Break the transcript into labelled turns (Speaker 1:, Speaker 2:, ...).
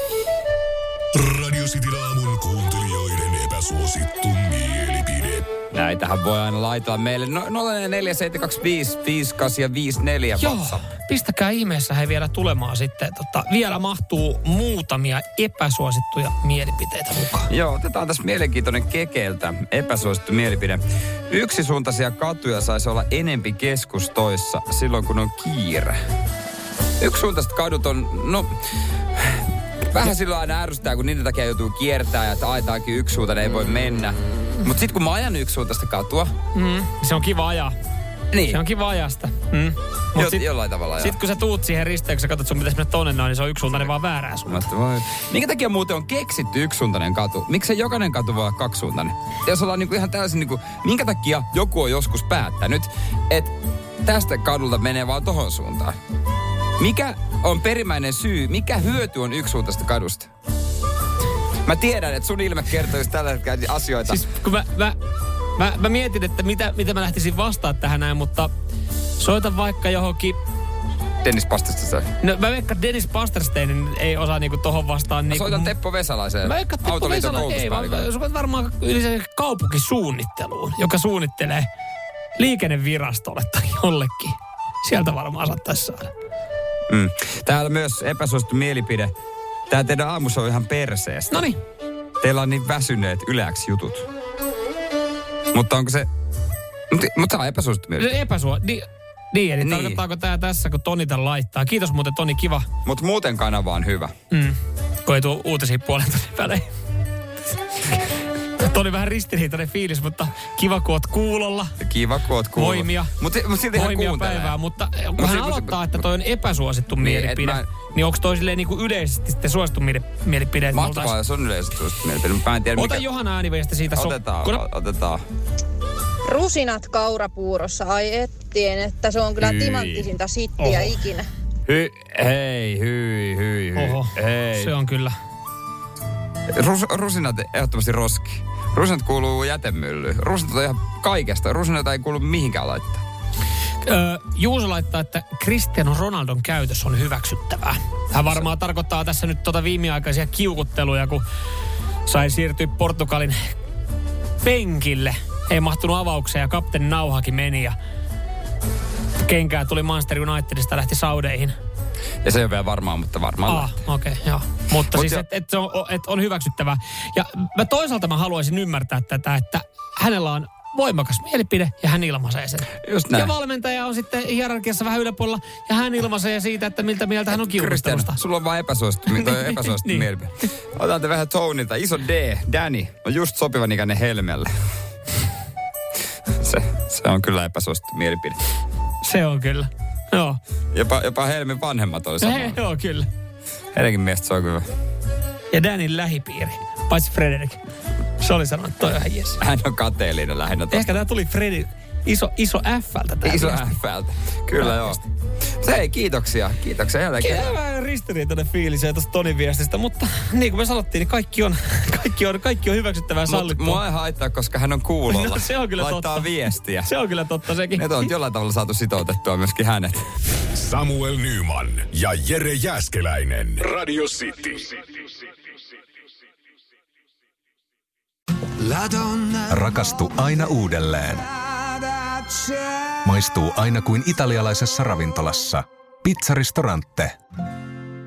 Speaker 1: Radio City aamun kuuntelijoiden epäsuosittu mielipide.
Speaker 2: Näitähän voi aina laitella meille. No, 0472555854
Speaker 3: Joo,
Speaker 2: WhatsApp.
Speaker 3: pistäkää ihmeessä he vielä tulemaan sitten. Tota, vielä mahtuu muutamia epäsuosittuja mielipiteitä mukaan.
Speaker 2: Joo, otetaan tässä mielenkiintoinen kekeltä, epäsuosittu mielipide. Yksisuuntaisia katuja saisi olla enempi keskustoissa silloin, kun on kiire. Yksisuuntaiset kadut on, no, vähän silloin aina ärsyttää, kun niiden takia joutuu kiertämään ja että aitaankin yksisuuntainen ei voi mennä. Mutta sitten kun mä ajan yksisuuntaista katua,
Speaker 3: Mm. Se on kiva ajaa.
Speaker 2: niin,
Speaker 3: Se on kiva ajaa sitä. Mm. Mut
Speaker 2: jo,
Speaker 3: sit,
Speaker 2: jollain tavalla ajaa.
Speaker 3: sit kun sä tuut siihen risteykseen, katsot sun pitäisi mennä tonne noin, niin se on yksisuuntainen vaan väärään
Speaker 2: Mä
Speaker 3: suuntaan.
Speaker 2: ajattelin, voi. Minkä takia muuten on keksitty yksisuuntainen katu? Miksei jokainen katu voi olla kaksisuuntainen? Ja Jos ollaan niinku ihan täysin niinku, minkä takia joku on joskus päättänyt, että tästä kadulta menee vaan tohon suuntaan? Mikä on perimmäinen syy, mikä hyöty on yksisuuntaista kadusta? Mä tiedän, että sun ilme kertoo just tällä hetkellä asioita.
Speaker 3: Siis kun mä, mä, mä, mä mietin, että mitä, mitä mä lähtisin vastaan tähän näin, mutta soita vaikka johonkin
Speaker 2: Dennis Pastasta sä. Mä
Speaker 3: No mä veikkaan Dennis Pastersteinin ei osaa niinku tohon vastaan niinku...
Speaker 2: soitan Teppo Vesalaiseen.
Speaker 3: Mä veikkaan Teppo
Speaker 2: Autoliiton
Speaker 3: Vesala, ei vaan
Speaker 2: koulutuspäällikölle.
Speaker 3: sä voit varmaan yli sen kaupunkisuunnitteluun, joka suunnittelee liikennevirastolle tai jollekin. Sieltä varmaan saattaisi saada.
Speaker 2: Mm. Täällä myös epäsuosittu mielipide. Tää teidän aamussa on ihan perseestä.
Speaker 3: No niin.
Speaker 2: Teillä on niin väsyneet yläks jutut. Mutta onko se... Mutta, mutta tää on epäsuosittu mielipide.
Speaker 3: Epäsuo... Ni, niin, eli
Speaker 2: Niin.
Speaker 3: niin. tarkoittaako tämä tässä, kun Toni tämän laittaa? Kiitos muuten Toni, kiva,
Speaker 2: Mutta muuten kanava on hyvä.
Speaker 3: kun ei tule uutisia puolen tunnin välein. Tuo oli vähän ristiriitainen fiilis, mutta kiva, kun oot kuulolla.
Speaker 2: Kiva, kun oot kuullut.
Speaker 3: Voimia.
Speaker 2: Mutta mut silti hän
Speaker 3: Voimia
Speaker 2: kuuntelee.
Speaker 3: päivää, mutta kun hän
Speaker 2: siis-
Speaker 3: aloittaa, että toi on epäsuosittu
Speaker 2: Niin, et
Speaker 3: mielipide,
Speaker 2: mä-
Speaker 3: niin onko toi silleen niinku yleisesti sitten suosittu miele- mielipide? että me
Speaker 2: Mahtavaa, jos on yleisesti suosittu mielipide. Mutta mä en tiedä,
Speaker 3: oltais- Ota
Speaker 2: mikä...
Speaker 3: Johanna ääniviesti siitä. so-
Speaker 2: Otetaan,
Speaker 3: kun-
Speaker 2: otetaan.
Speaker 4: Rusinat kaurapuurossa, ai ettien, että se on kyllä
Speaker 2: Hyi.
Speaker 4: timanttisinta sittiä
Speaker 3: Oho.
Speaker 4: ikinä.
Speaker 2: Hy, hei, hyi, hyi, hyi.
Speaker 3: Oho,
Speaker 2: hei.
Speaker 3: se on kyllä.
Speaker 2: Rus, rusinat ehdottomasti roski. Rusinat kuuluu jätemyllyyn. Rusinat on ihan kaikesta. Rusinat ei kuulu mihinkään laittaa.
Speaker 3: Öö, Juuso laittaa, että Cristiano Ronaldon käytös on hyväksyttävää. Hän varmaan tarkoittaa tässä nyt tota viimeaikaisia kiukutteluja, kun sai siirtyä Portugalin penkille. Ei mahtunut avaukseen ja kapteeni Nauhakin meni ja kenkää tuli Manchester Unitedista ja lähti Saudeihin.
Speaker 2: Ja se ei ole vielä varmaa, mutta varmaan.
Speaker 3: Ah,
Speaker 2: lähtee.
Speaker 3: okei, okay, joo. Mutta
Speaker 2: Mut
Speaker 3: siis,
Speaker 2: jo-
Speaker 3: että et se on, et on hyväksyttävää. Ja mä toisaalta mä haluaisin ymmärtää tätä, että hänellä on voimakas mielipide ja hän ilmaisee sen.
Speaker 2: Just näin.
Speaker 3: Ja valmentaja on sitten hierarkiassa vähän yläpuolella ja hän ilmaisee siitä, että miltä mieltä hän on
Speaker 2: Kristian,
Speaker 3: kiukustelusta.
Speaker 2: sulla on vaan epäsuosittu, toi on epäsuosittu
Speaker 3: Niin.
Speaker 2: mielipide. Otan te vähän Tonylta. Iso D, Danny, on just sopivan ikäinen helmelle. se, se on kyllä epäsuosittu mielipide.
Speaker 3: Se on kyllä. Joo.
Speaker 2: Jopa, jopa Helmin vanhemmat oli
Speaker 3: He,
Speaker 2: samaa.
Speaker 3: joo, kyllä.
Speaker 2: Heidänkin mielestä se on kyllä.
Speaker 3: Ja Danin lähipiiri, paitsi Frederik. Se oli sanonut, että toi on ihan jes.
Speaker 2: Hän on kateellinen lähinnä tosta.
Speaker 3: Ehkä tää tuli Fredi, iso, iso F-ltä tää
Speaker 2: Iso
Speaker 3: viesti.
Speaker 2: F-ltä. Kyllä joo. Se ei, kiitoksia. Kiitoksia jälleen kerran.
Speaker 3: Kyllä vähän ristiriitainen fiilis jäi tuosta Tonin viestistä, mutta niin kuin me sanottiin, niin kaikki on, kaikki on, kaikki on hyväksyttävää
Speaker 2: Mut
Speaker 3: sallittua.
Speaker 2: mua ei haittaa, koska hän on kuulolla.
Speaker 3: No, se on kyllä
Speaker 2: Laittaa
Speaker 3: totta.
Speaker 2: viestiä.
Speaker 3: Se on kyllä totta sekin.
Speaker 2: Ne on jollain tavalla saatu sitoutettua myöskin hänet.
Speaker 1: Samuel Nyman ja Jere Jäskeläinen.
Speaker 5: Radio City.
Speaker 6: Rakastu aina uudelleen. Maistuu aina kuin italialaisessa ravintolassa. Pizzaristorante.